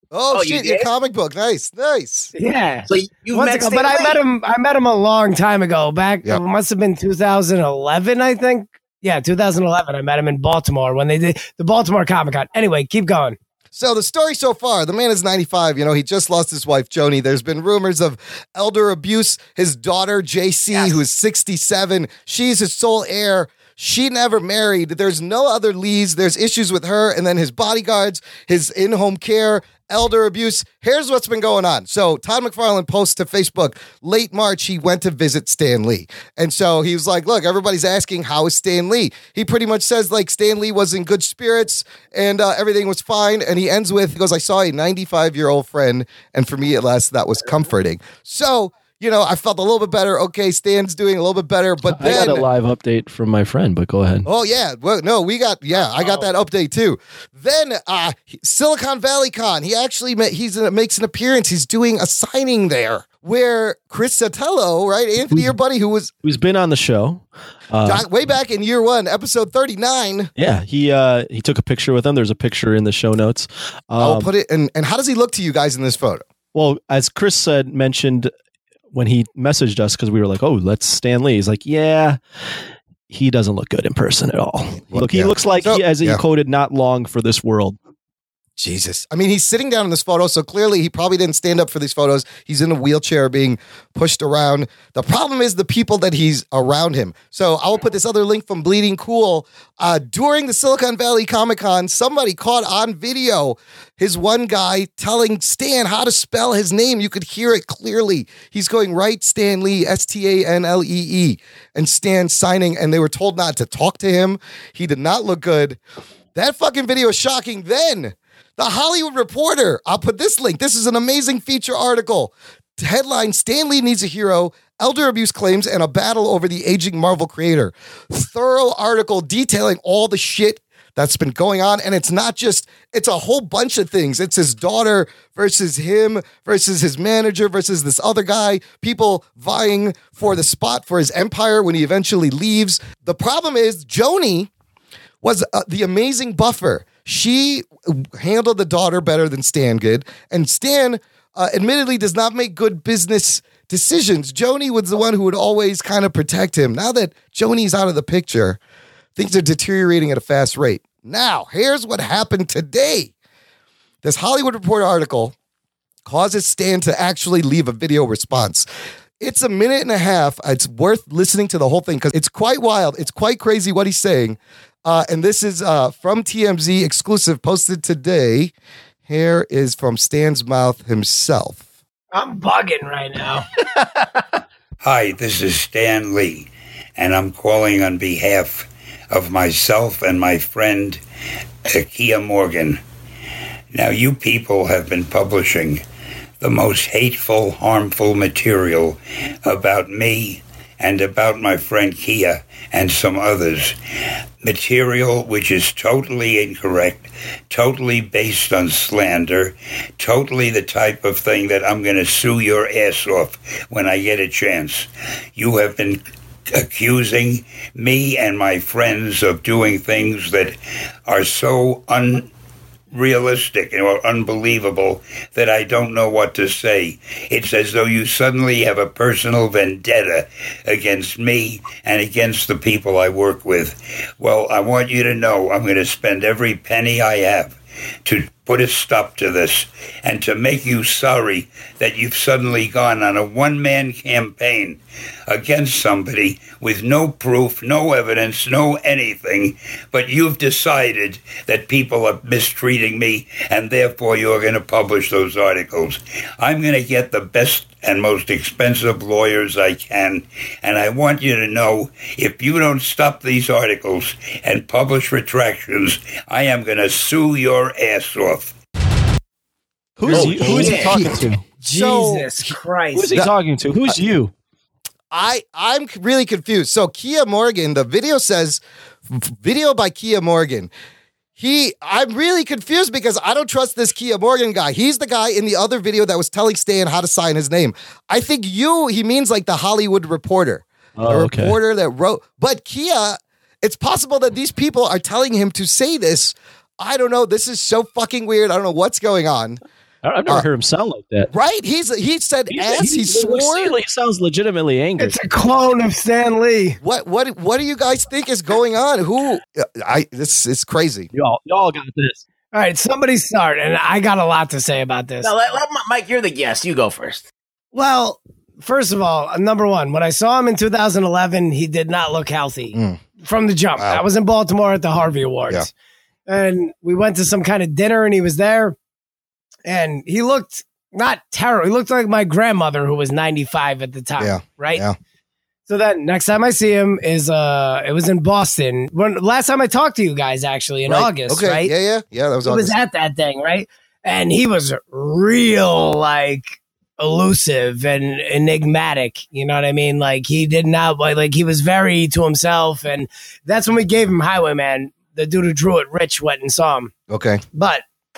oh, Oh, you shit! Your did? comic book. Nice, nice. Yeah. So you Once met, ago, Stan but I Lee. met him. I met him a long time ago. Back Yeah. it must have been 2011, I think. Yeah, 2011. I met him in Baltimore when they did the Baltimore Comic Con. Anyway, keep going. So the story so far, the man is 95. You know, he just lost his wife, Joni. There's been rumors of elder abuse. His daughter, JC, who's 67, she's his sole heir. She never married. There's no other leads. There's issues with her and then his bodyguards, his in home care, elder abuse. Here's what's been going on. So Todd McFarlane posts to Facebook late March, he went to visit Stan Lee. And so he was like, Look, everybody's asking, How is Stan Lee? He pretty much says, like, Stan Lee was in good spirits and uh, everything was fine. And he ends with, He goes, I saw a 95 year old friend. And for me, at last, that was comforting. So, you know, I felt a little bit better. Okay, Stan's doing a little bit better. But I then. got a live update from my friend, but go ahead. Oh yeah, well, no, we got yeah, I got that update too. Then uh, Silicon Valley Con, he actually ma- he's uh, makes an appearance. He's doing a signing there where Chris Sotelo, right, Anthony, your buddy, who was Who's been on the show? Uh-huh. Uh, doc- way back in year one, episode thirty nine. Yeah, he uh, he took a picture with him. There's a picture in the show notes. I'll Um, put it and and how does he look to you guys in this photo? Well, as Chris said, mentioned when he messaged us because we were like, "Oh, let's Stan Lee." He's like, "Yeah, he doesn't look good in person at all. Look, he yeah. looks like So- he, as he yeah. quoted, not long for this world." Jesus. I mean, he's sitting down in this photo, so clearly he probably didn't stand up for these photos. He's in a wheelchair being pushed around. The problem is the people that he's around him. So I will put this other link from Bleeding Cool. Uh, during the Silicon Valley Comic Con, somebody caught on video his one guy telling Stan how to spell his name. You could hear it clearly. He's going right, Stan Lee, S T A N L E E, and Stan signing, and they were told not to talk to him. He did not look good. That fucking video is shocking. Then the Hollywood Reporter. I'll put this link. This is an amazing feature article. Headline Stanley needs a hero, elder abuse claims, and a battle over the aging Marvel creator. Thorough article detailing all the shit that's been going on. And it's not just, it's a whole bunch of things. It's his daughter versus him versus his manager versus this other guy, people vying for the spot for his empire when he eventually leaves. The problem is, Joni was uh, the amazing buffer. She handled the daughter better than Stan did, and Stan uh, admittedly does not make good business decisions. Joni was the one who would always kind of protect him. Now that Joni's out of the picture, things are deteriorating at a fast rate. Now, here's what happened today. This Hollywood Reporter article causes Stan to actually leave a video response. It's a minute and a half. It's worth listening to the whole thing because it's quite wild. It's quite crazy what he's saying. Uh, and this is uh, from TMZ exclusive posted today. Here is from Stan's mouth himself. I'm bugging right now. Hi, this is Stan Lee, and I'm calling on behalf of myself and my friend Akia Morgan. Now, you people have been publishing the most hateful, harmful material about me and about my friend Kia and some others. Material which is totally incorrect, totally based on slander, totally the type of thing that I'm going to sue your ass off when I get a chance. You have been accusing me and my friends of doing things that are so un realistic or unbelievable that I don't know what to say. It's as though you suddenly have a personal vendetta against me and against the people I work with. Well, I want you to know I'm going to spend every penny I have to put a stop to this and to make you sorry that you've suddenly gone on a one man campaign against somebody with no proof, no evidence, no anything, but you've decided that people are mistreating me and therefore you're going to publish those articles. I'm going to get the best and most expensive lawyers I can. And I want you to know if you don't stop these articles and publish retractions, I am going to sue your ass off. Who's he, who is he talking to? So- Jesus Christ. Who's he talking to? Who's you? I I'm really confused. So Kia Morgan, the video says video by Kia Morgan. He I'm really confused because I don't trust this Kia Morgan guy. He's the guy in the other video that was telling Stan how to sign his name. I think you he means like the Hollywood reporter. Oh, the okay. reporter that wrote but Kia, it's possible that these people are telling him to say this. I don't know. This is so fucking weird. I don't know what's going on. I- I've never Uh, heard him sound like that. Right? He's he said ass, he swore. He sounds legitimately angry. It's a clone of Stan Lee. What what what do you guys think is going on? Who I this is crazy. y'all, y'all got this. All right, somebody start, and I got a lot to say about this. Now, let, let Mi- Mike, you're the guest. You go first. Well, first of all, uh, number one, when I saw him in 2011, he did not look healthy from the jump. Mm. Wow. I was in Baltimore at the Harvey Awards, Yeah. and we went to some kind of dinner, and he was there, and he looked not terrible. He looked like my grandmother, who was 95 at the time. Yeah. Right. Yeah. So then, next time I see him is uh, it was in Boston. When last time I talked to you guys, actually in Right. August, Okay. right? Yeah, yeah. Yeah, that was he was August. at that thing, right? And he was real like elusive and enigmatic. You know what I mean? Like he did not like, like he was very to himself, and that's when we gave him Highwayman. The dude who drew it, Rich, went and saw him. okay. But